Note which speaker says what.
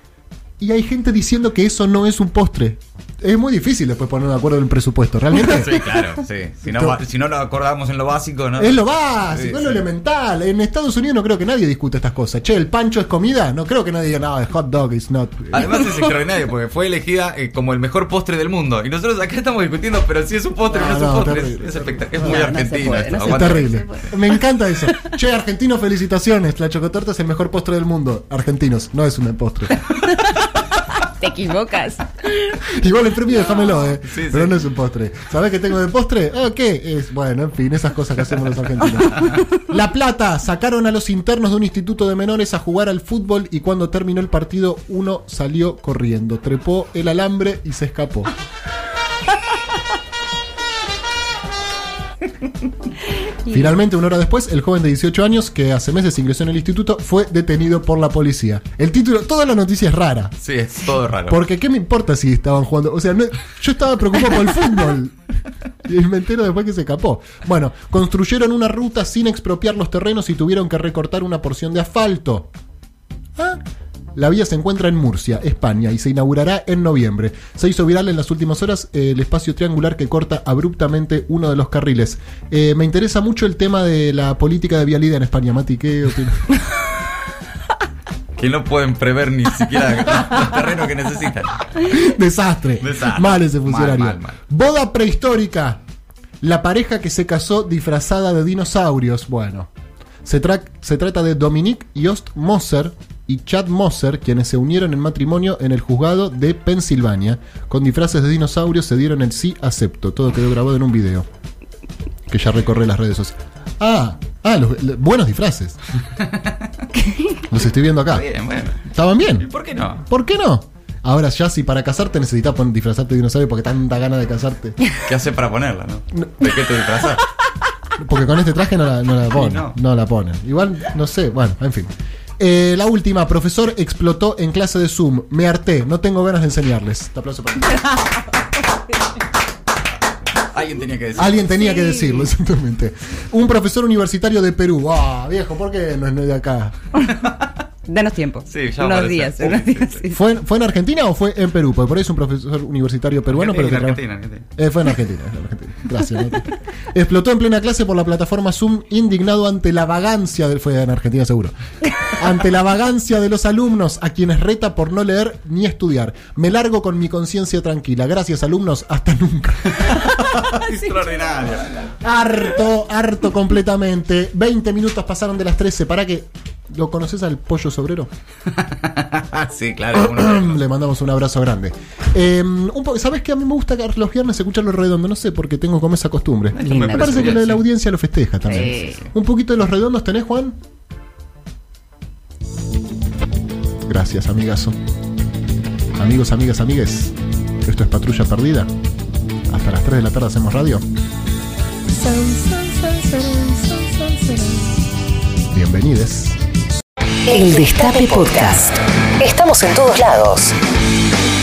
Speaker 1: Y hay gente diciendo que eso no es un postre. Es muy difícil después poner de acuerdo en el presupuesto. Realmente
Speaker 2: Sí, claro, sí. Si no, va- si no lo acordamos en lo básico, ¿no?
Speaker 1: es lo básico,
Speaker 2: Sí,
Speaker 1: es lo
Speaker 2: sí.
Speaker 1: elemental. En Estados Unidos no creo que nadie discute estas cosas. Che, el pancho es comida. No creo que nadie diga, no, el hot dog is not.
Speaker 2: Además es extraordinario porque fue elegida eh, como el mejor postre del mundo. Y nosotros acá estamos discutiendo, pero si es un postre o no,
Speaker 1: Ah,
Speaker 2: es un
Speaker 1: no,
Speaker 2: postre.
Speaker 1: terrible.
Speaker 2: Es, espectacular. Es
Speaker 3: No,
Speaker 2: muy
Speaker 3: no se
Speaker 2: argentino.
Speaker 3: puede,
Speaker 2: esto.
Speaker 3: no se
Speaker 1: Es
Speaker 2: Aguanta.
Speaker 1: terrible. Me encanta eso. Che, argentino, felicitaciones. La chocotorta es el mejor postre del mundo. Argentinos, no es un postre.
Speaker 3: Te equivocas.
Speaker 1: Igual el premio, déjamelo, eh.
Speaker 2: Sí,
Speaker 1: Pero
Speaker 2: sí.
Speaker 1: no es un postre. ¿Sabés qué tengo de postre? Ah, ¿Qué? Es, bueno, en fin, esas cosas que hacemos los argentinos. La Plata. Sacaron a los internos de un instituto de menores a jugar al fútbol y cuando terminó el partido, uno salió corriendo. Trepó el alambre y se escapó. Finalmente, una hora después, el joven de 18 años, que hace meses ingresó en el instituto, fue detenido por la policía. El título, toda la noticia es rara.
Speaker 2: Sí, es todo raro.
Speaker 1: Porque qué me importa si estaban jugando. O sea, no- yo estaba preocupado por el fútbol. Y me entero después que se escapó. Bueno, construyeron una ruta sin expropiar los terrenos y tuvieron que recortar una porción de asfalto. Ah, La vía se encuentra en Murcia, España, y se inaugurará en noviembre. Se hizo viral en las últimas horas eh, el espacio triangular que corta abruptamente uno de los carriles. Eh, me interesa mucho el tema de la política de vialidad en España, Mati. ¿Qué opinas?
Speaker 2: Que no pueden prever ni siquiera los terrenos que necesitan.
Speaker 1: Desastre.
Speaker 2: Desastre.
Speaker 1: Mal ese funcionario.
Speaker 2: Mal, mal, mal.
Speaker 1: Boda prehistórica. La pareja que se casó disfrazada de dinosaurios. Bueno. Se, tra- se trata de Dominique Jost Moser y Chad Moser, quienes se unieron en matrimonio en el juzgado de Pensilvania. Con disfraces de dinosaurios se dieron el sí acepto. Todo quedó grabado en un video. Que ya recorre las redes sociales. Ah, ah los- los- buenos disfraces. Los estoy viendo acá.
Speaker 2: Bien, bueno.
Speaker 1: Estaban bien.
Speaker 2: ¿Y por qué no?
Speaker 1: ¿Por qué no? Ahora ya si para casarte necesitas pon- disfrazarte de dinosaurio porque tanta gana de casarte.
Speaker 2: ¿Qué hace para ponerla, no? ¿De qué te disfrazas?
Speaker 1: Porque con este traje no la, no la ponen.
Speaker 2: no.
Speaker 1: No. la ponen. Igual, no sé, bueno, en fin. Eh, la última, profesor explotó en clase de Zoom. Me harté, no tengo ganas de enseñarles. Este aplauso para mí.
Speaker 2: Alguien tenía que decir.
Speaker 1: Alguien tenía que decirlo, exactamente. Un profesor universitario de Perú. Ah, viejo, ¿por qué no es de acá?
Speaker 3: Danos tiempo.
Speaker 2: Sí, ya
Speaker 3: Unos
Speaker 2: aparece.
Speaker 3: días,
Speaker 2: Sí,
Speaker 3: unos
Speaker 2: sí,
Speaker 3: días.
Speaker 2: sí.
Speaker 3: sí.
Speaker 1: ¿Fue, en- ¿Fue en Argentina o fue en Perú? Porque por ahí es un profesor universitario peruano, pero que
Speaker 2: Argentina,
Speaker 1: trabaja-
Speaker 2: Argentina, Argentina.
Speaker 1: Eh, fue en Argentina, fue en Argentina. Gracias. Mati. Explotó en plena clase por la plataforma Zoom, indignado ante la vagancia del. Fue en Argentina seguro. Ante la vagancia de los alumnos, a quienes reta por no leer ni estudiar. Me largo con mi conciencia tranquila. Gracias, alumnos. Hasta nunca.
Speaker 2: Ah, Extraordinario.
Speaker 1: Harto, harto completamente. 20 minutos pasaron de las 13. ¿Para que ¿Lo conoces al pollo sobrero?
Speaker 2: sí, claro. uno-
Speaker 1: Le mandamos un abrazo grande. Eh, un po- ¿Sabes que A mí me gusta los viernes escucharlo redondo. No sé, porque tengo como esa costumbre.
Speaker 2: Esto me
Speaker 1: Me parece que
Speaker 2: bien,
Speaker 1: la, la
Speaker 2: sí.
Speaker 1: audiencia lo festeja también.
Speaker 3: Sí.
Speaker 1: Un poquito de los redondos tenés, Juan. Gracias, amigazo. Amigos, amigas, amigues. Esto es Patrulla Perdida. Hasta las 3 de la tarde hacemos radio. Bienvenides.
Speaker 4: El Destape Podcast. Estamos en todos lados.